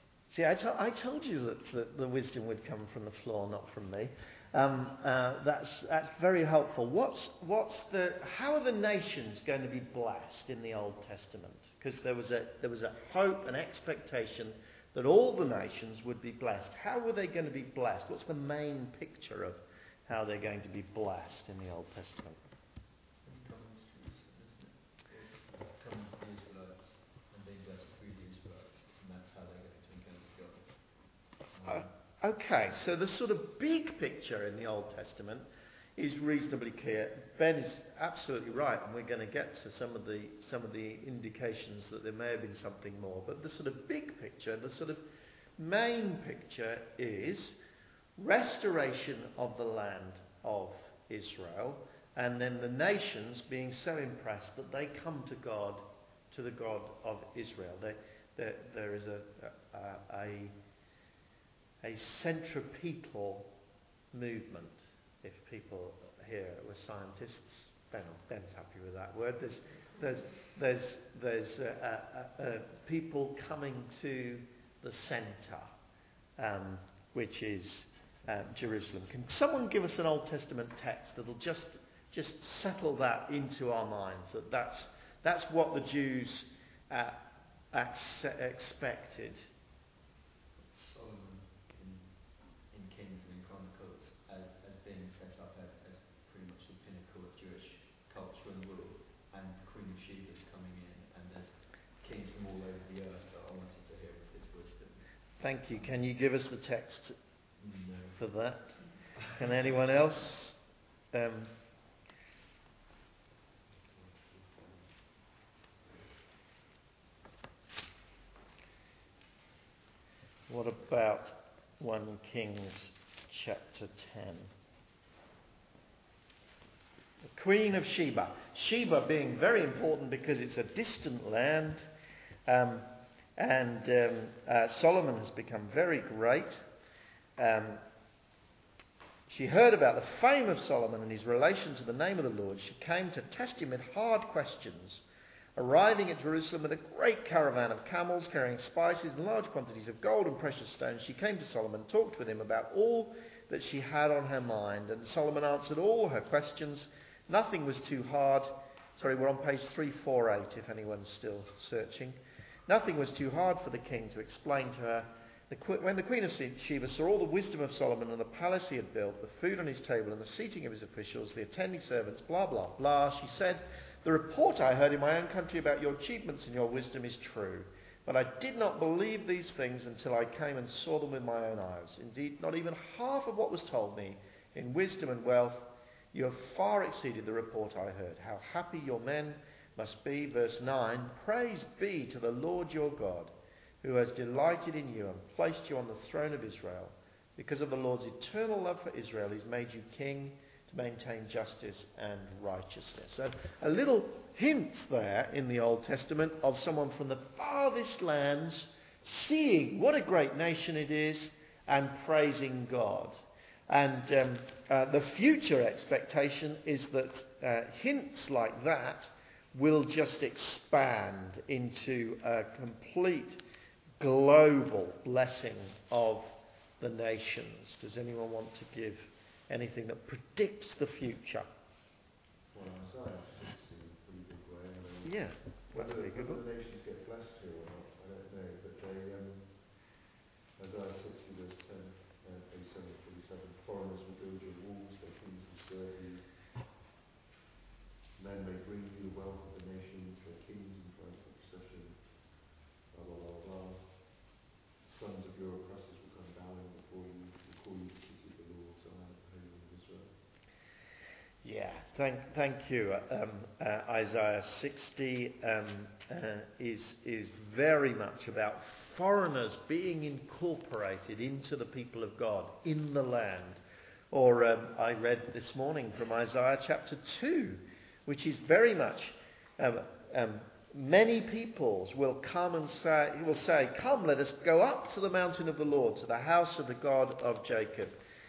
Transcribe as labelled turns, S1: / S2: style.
S1: See, I, to- I told you that, that the wisdom would come from the floor, not from me. Um, uh, that's, that's very helpful. What's, what's the, how are the nations going to be blessed in the Old Testament? Because there, was a, there was a hope, and expectation that all the nations would be blessed. How were they going to be blessed? What's the main picture of how they're going to be blessed in the Old Testament.
S2: It's coming to Jerusalem, isn't it? Or Coming to the Israelites and being blessed through the Israelites, and that's how they're going to encounter God. Um,
S1: Okay, so the sort of big picture in the Old Testament is reasonably clear. Ben is absolutely right, and we're going to get to some of the some of the indications that there may have been something more. But the sort of big picture, the sort of main picture is restoration of the land of Israel, and then the nations being so impressed that they come to God, to the God of Israel. There, there is a, a, a a centripetal movement, if people here were scientists. Ben, Ben's happy with that word. There's, there's, there's, there's uh, uh, uh, people coming to the centre, um, which is um, Jerusalem. Can someone give us an Old Testament text that'll just, just settle that into our minds, that that's, that's what the Jews uh, expected?
S2: Solomon in, in Kings and in Chronicles as, as being set up as, as pretty much the pinnacle of Jewish culture and rule, and the Queen of Sheba's coming in, and there's kings from all over the earth that are wanting to hear of his wisdom.
S1: Thank you. Can you give us the text
S2: No.
S1: for that? Can anyone else? Um, what about 1 Kings chapter 10? The Queen of Sheba. Sheba being very important because it's a distant land, um, and um, uh, Solomon has become very great. Um, she heard about the fame of Solomon and his relation to the name of the Lord. She came to test him with hard questions. Arriving at Jerusalem with a great caravan of camels carrying spices and large quantities of gold and precious stones, she came to Solomon and talked with him about all that she had on her mind. And Solomon answered all her questions. Nothing was too hard. Sorry, we're on page 348 if anyone's still searching. Nothing was too hard for the king to explain to her. When the queen of Sheba saw all the wisdom of Solomon and the palace he had built, the food on his table and the seating of his officials, the attending servants, blah, blah, blah, she said, The report I heard in my own country about your achievements and your wisdom is true. But I did not believe these things until I came and saw them with my own eyes. Indeed, not even half of what was told me in wisdom and wealth. You have far exceeded the report I heard. How happy your men must be. Verse 9 Praise be to the Lord your God, who has delighted in you and placed you on the throne of Israel. Because of the Lord's eternal love for Israel, he's made you king to maintain justice and righteousness. So, a little hint there in the Old Testament of someone from the farthest lands seeing what a great nation it is and praising God. And um, uh, the future expectation is that uh, hints like that will just expand into a complete global blessing of the nations. Does anyone want to give anything that predicts the future?
S3: Well, Isaiah 60 in a pretty big way. I mean,
S1: Yeah, be a
S3: whether the nations get blessed here or not, I don't know. But they, um, Isaiah 60 verse 10, uh, page 747, foreigners will build your walls, their kings will serve you. Men may bring you the wealth of the nations, their kings in triumphal procession. Blah, blah, blah, blah. Sons of your oppressors will come bowing before you, will call you to city of the Lord, Zion, the Holy One of Israel.
S1: Yeah, thank, thank you. Um, uh, Isaiah 60 um, uh, is, is very much about foreigners being incorporated into the people of God in the land. Or um, I read this morning from Isaiah chapter 2, which is very much um, um, many peoples will come and say, will say, Come, let us go up to the mountain of the Lord, to the house of the God of Jacob.